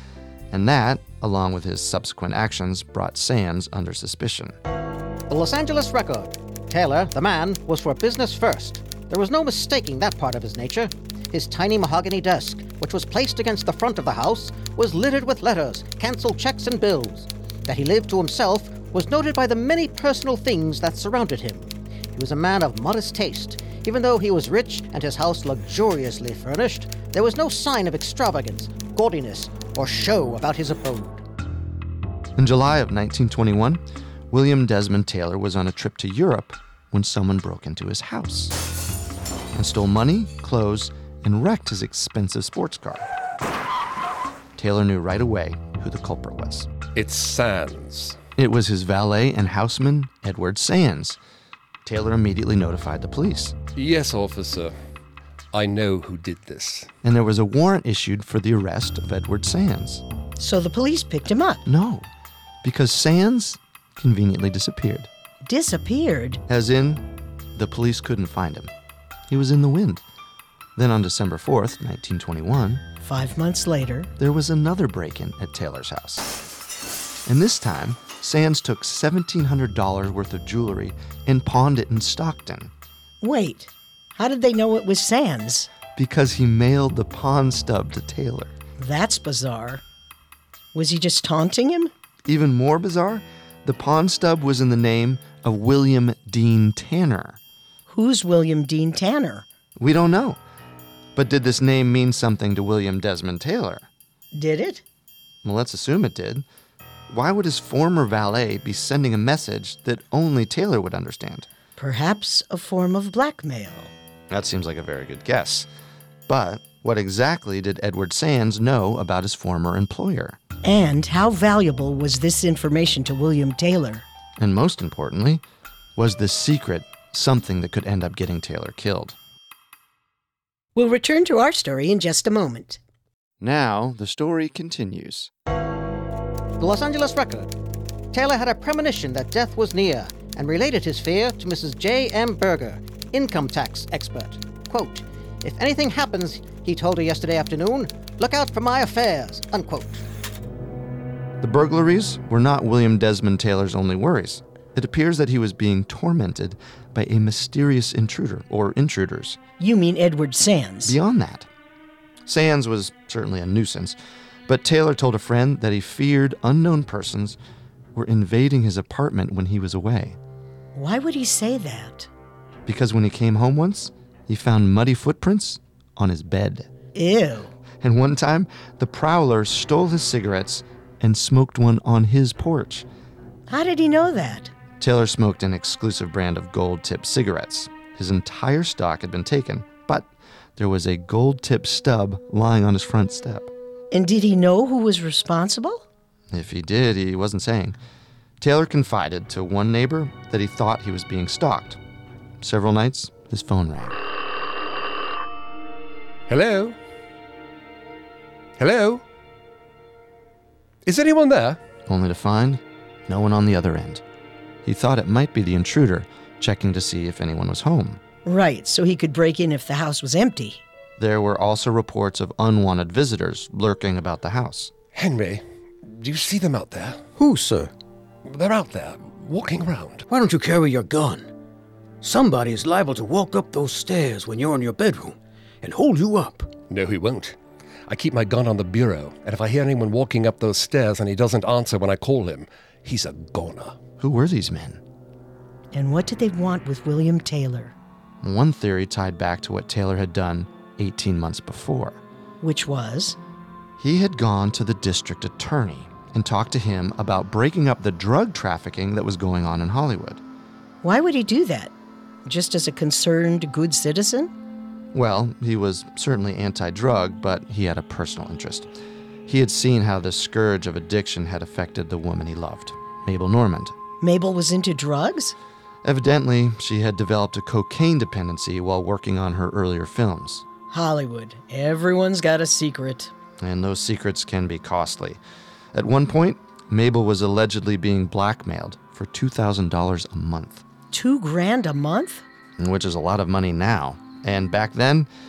And that, along with his subsequent actions, brought Sands under suspicion. The Los Angeles Record. Taylor, the man, was for business first. There was no mistaking that part of his nature. His tiny mahogany desk, which was placed against the front of the house, was littered with letters, cancelled checks, and bills. That he lived to himself was noted by the many personal things that surrounded him. He was a man of modest taste. Even though he was rich and his house luxuriously furnished, there was no sign of extravagance, gaudiness, or show about his abode. In July of 1921, William Desmond Taylor was on a trip to Europe when someone broke into his house and stole money, clothes, and wrecked his expensive sports car. Taylor knew right away who the culprit was. It's Sands. It was his valet and houseman, Edward Sands. Taylor immediately notified the police. Yes, officer. I know who did this. And there was a warrant issued for the arrest of Edward Sands. So the police picked him up? No, because Sands conveniently disappeared. Disappeared? As in, the police couldn't find him he was in the wind. Then on December 4th, 1921, five months later, there was another break in at Taylor's house. And this time, Sands took $1,700 worth of jewelry and pawned it in Stockton. Wait, how did they know it was Sands? Because he mailed the pawn stub to Taylor. That's bizarre. Was he just taunting him? Even more bizarre, the pawn stub was in the name of William Dean Tanner. Who's William Dean Tanner? We don't know. But did this name mean something to William Desmond Taylor? Did it? Well, let's assume it did. Why would his former valet be sending a message that only Taylor would understand? Perhaps a form of blackmail. That seems like a very good guess. But what exactly did Edward Sands know about his former employer? And how valuable was this information to William Taylor? And most importantly, was the secret something that could end up getting Taylor killed. We'll return to our story in just a moment. Now, the story continues. The Los Angeles Record. Taylor had a premonition that death was near and related his fear to Mrs. J. M. Berger, income tax expert. Quote, If anything happens, he told her yesterday afternoon, look out for my affairs, unquote. The burglaries were not William Desmond Taylor's only worries it appears that he was being tormented by a mysterious intruder or intruders. You mean Edward Sands? Beyond that, Sands was certainly a nuisance, but Taylor told a friend that he feared unknown persons were invading his apartment when he was away. Why would he say that? Because when he came home once, he found muddy footprints on his bed. Ew. And one time, the prowler stole his cigarettes and smoked one on his porch. How did he know that? Taylor smoked an exclusive brand of gold tip cigarettes. His entire stock had been taken, but there was a gold tip stub lying on his front step. And did he know who was responsible? If he did, he wasn't saying. Taylor confided to one neighbor that he thought he was being stalked. Several nights, his phone rang. Hello? Hello? Is anyone there? Only to find no one on the other end. He thought it might be the intruder, checking to see if anyone was home. Right, so he could break in if the house was empty. There were also reports of unwanted visitors lurking about the house. Henry, do you see them out there? Who, sir? They're out there, walking around. Why don't you carry your gun? Somebody is liable to walk up those stairs when you're in your bedroom and hold you up. No, he won't. I keep my gun on the bureau, and if I hear anyone walking up those stairs and he doesn't answer when I call him, he's a goner. Who were these men? And what did they want with William Taylor? One theory tied back to what Taylor had done 18 months before. Which was? He had gone to the district attorney and talked to him about breaking up the drug trafficking that was going on in Hollywood. Why would he do that? Just as a concerned good citizen? Well, he was certainly anti drug, but he had a personal interest. He had seen how the scourge of addiction had affected the woman he loved, Mabel Normand. Mabel was into drugs? Evidently, she had developed a cocaine dependency while working on her earlier films. Hollywood. Everyone's got a secret. And those secrets can be costly. At one point, Mabel was allegedly being blackmailed for $2,000 a month. Two grand a month? Which is a lot of money now. And back then,